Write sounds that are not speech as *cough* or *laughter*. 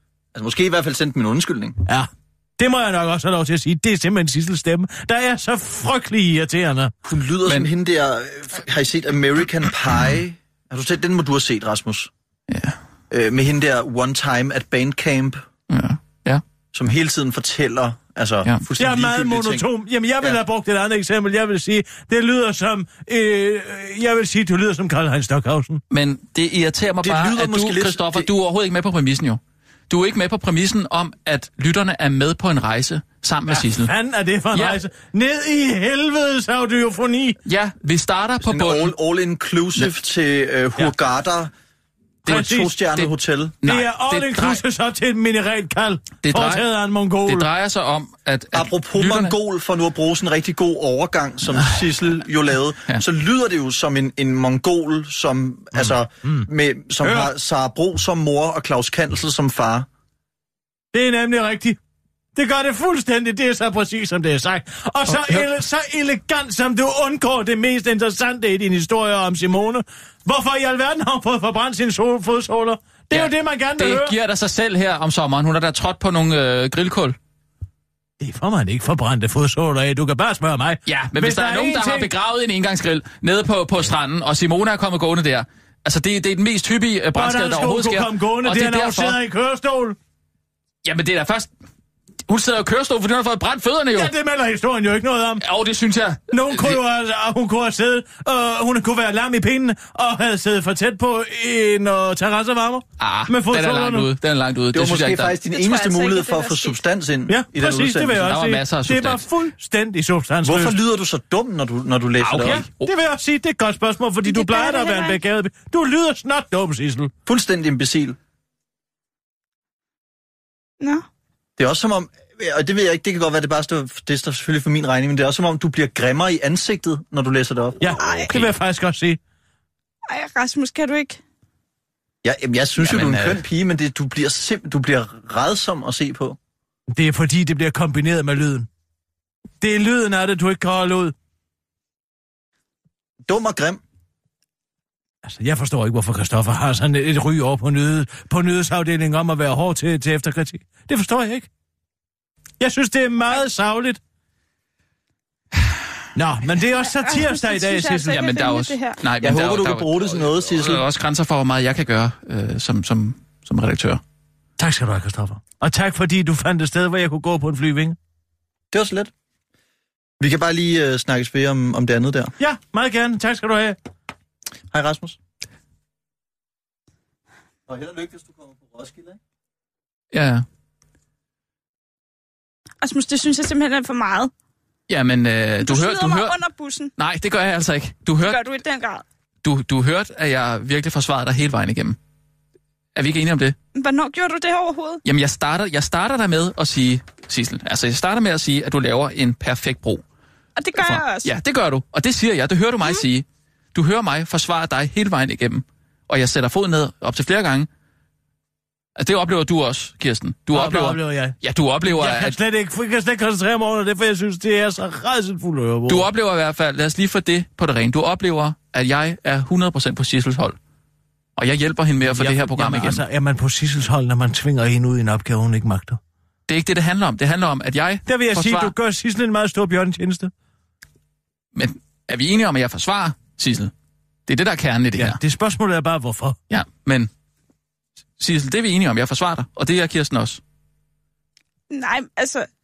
Altså måske i hvert fald sendt min undskyldning. Ja, det må jeg nok også have lov til at sige. Det er simpelthen Sissels stemme, der er så frygtelig irriterende. Hun lyder Men... som hende der, øh, har I set American Pie? Har du set, den må du have set, Rasmus. Ja. Øh, med hende der One Time at Bandcamp, Ja. ja. som hele tiden fortæller, altså ja. Jeg er fuldstændig Jeg er meget ligegyldige ting. monotom. Jamen, jeg vil Ja. have brugt et andet eksempel. Jeg vil sige, det lyder som... Øh, jeg vil sige, du lyder som Karl-Heinz Stockhausen. Men det irriterer mig Det det bare, lyder at måske du, lidt- Christoffer, det... det- du er overhovedet ikke med på præmissen jo. Du er ikke med på præmissen om, at lytterne er med på en rejse sammen med Sissel. Fanden er det for en Mm. Ja. rejse? Ned i helvedes audiofoni. Ja, vi starter på En all, bunden. all-inclusive til øh, Hurghada. Ja. Det er et Præcis. to-stjernet Det- hotel. Nej, det er all det, drej, inclusive op til et mineralkald, Det drej- foretaget af en mongol. det drejer sig om, at, at Apropos mongol, for nu at bruge sådan en rigtig god overgang, som Sissel jo lavede, *laughs* ja. Ja. så lyder det jo som en, en mongol, som, mm. altså, med, som Hør. har Sara Bro som mor og Claus Kansel som far. Det er nemlig rigtigt. Det gør det fuldstændig, det er så præcis, som det er sagt. Og så, hør. ele- så elegant, som du undgår det mest interessante i din historie om Simone. Hvorfor i alverden har hun fået forbrændt sine sol- fodsåler? Det er ja, jo det, man gerne vil Det høre. giver dig sig selv her om sommeren. Hun er da trådt på nogle øh, grillkål. Det får man ikke forbrændte fodsåler af. Du kan bare spørge mig. Ja, men hvis, hvis der, er nogen, én der har ting- begravet en engangsgrill nede på, på stranden, og Simona er kommet gående der, altså det, det er den mest hyppige øh, Hvordan brandskade, der skulle hun overhovedet kunne sker. komme gående, og det det er, er når hun derfor, sidder i kørestol? jamen det er da først, hun sidder jo i kørestol, fordi hun har fået brændt fødderne jo. Ja, det melder historien jo ikke noget om. Jo, det synes jeg. Ah, Nogen kunne jo altså, og hun kunne have siddet, og hun kunne være lam i pinden, og havde siddet for tæt på, øh, når terrasser varmer. Ah, den er langt ude. Den er langt ude. Det, det var synes jeg måske ikke, der- faktisk din Det tror jeg eneste altså ikke, mulighed det for at var få sket. substans ind Ja, i den præcis, det vil jeg Der udsendelse. også var sige. masser af Det var substans. fuldstændig substansløst. Hvorfor lyder du så dum, når du, når du læser Ah, det okay. op? Det vil jeg også sige, det er et godt spørgsmål, fordi Det du gør plejer det da at være en heller ikke. begavet... Du lyder snart dum, Sissel. Fuldstændig imbecil. Nå. Det er også som om, og det ved jeg ikke, det kan godt være, det bare står, det står selvfølgelig for min regning, men det er også som om, du bliver grimmere i ansigtet, når du læser det op. Ja, det vil jeg faktisk også sige. Ej, Rasmus, kan du ikke? Ja, jamen, jeg synes jo, Jamen, du er en øh, køn pige, men det, du bliver simp- du bliver redsom at se på. Det er fordi, det bliver kombineret med lyden. Det er lyden af det, du ikke kan holde ud. Dum og grim. Altså, jeg forstår ikke, hvorfor Christoffer har sådan et ry over på, nyde, på nyhedsafdelingen om at være hård til, til efterkritik. Det forstår jeg ikke. Jeg synes, det er meget savligt. Nå, men det er også så tirsdag i Det dag, synes jeg altså Sissel. ikke. Jamen, der er rimeligt, også... det her. Nej, men Jeg der, håber, er- du der, kan bruge det til noget, Der Sissel. er også grænser for, hvor meget jeg kan gøre øh, som, som, som redaktør. Tak skal du have, Christoffer. Og tak, fordi du fandt et sted, hvor jeg kunne gå på en flyvinge. Det var så let. Vi kan bare lige øh, snakkes ved om, om det andet der. Ja, meget gerne. Tak skal du have. Hej Rasmus. Og held og lykke, hvis du kommer på Roskilde. ikke? Ja, Rasmus, det synes jeg simpelthen er for meget. ja men øh, du, smider hører... Du mig hører under bussen. nej, det gør jeg altså ikke. Du Det hørte, gør du i den grad. du, du hørte, at jeg virkelig forsvarede dig hele vejen igennem. Er vi ikke enige om det? Hvornår gjorde du det overhovedet? Jamen, jeg starter, jeg starter der med at sige, Sissel, altså jeg starter med at sige, at du laver en perfekt bro. Og det gør jeg også. Mhm. Ja, det gør du. Og det siger jeg, det hører du mig sige. Du hører mig forsvare dig hele vejen igennem, og jeg sætter foden ned op til flere gange. Altså, det oplever du også, Kirsten. Du Nå, oplever, det oplever jeg. Ja, du oplever, Jeg kan at, slet ikke, jeg kan slet ikke koncentrere mig over det, for jeg synes, det er så redselfuldt at høre på. du oplever i hvert fald, lad os lige få det på det rene, du oplever, at jeg er 100% på Sissels hold. Og jeg hjælper hende med at få det her program jamen, igen. Altså, er man på Sissels hold, når man tvinger hende ud i en opgave, hun ikke magter? Det er ikke det, det handler om. Det handler om, at jeg Der vil jeg forsvarer... sige, du gør Sissel en meget stor bjørnetjeneste. Men er vi enige om, at jeg forsvarer Sissel? Det er det, der er kernen i det ja. her. Det spørgsmål er bare, hvorfor? Ja, men Sissel, det er vi enige om. Jeg forsvarer dig, og det er Kirsten også. Nej, altså...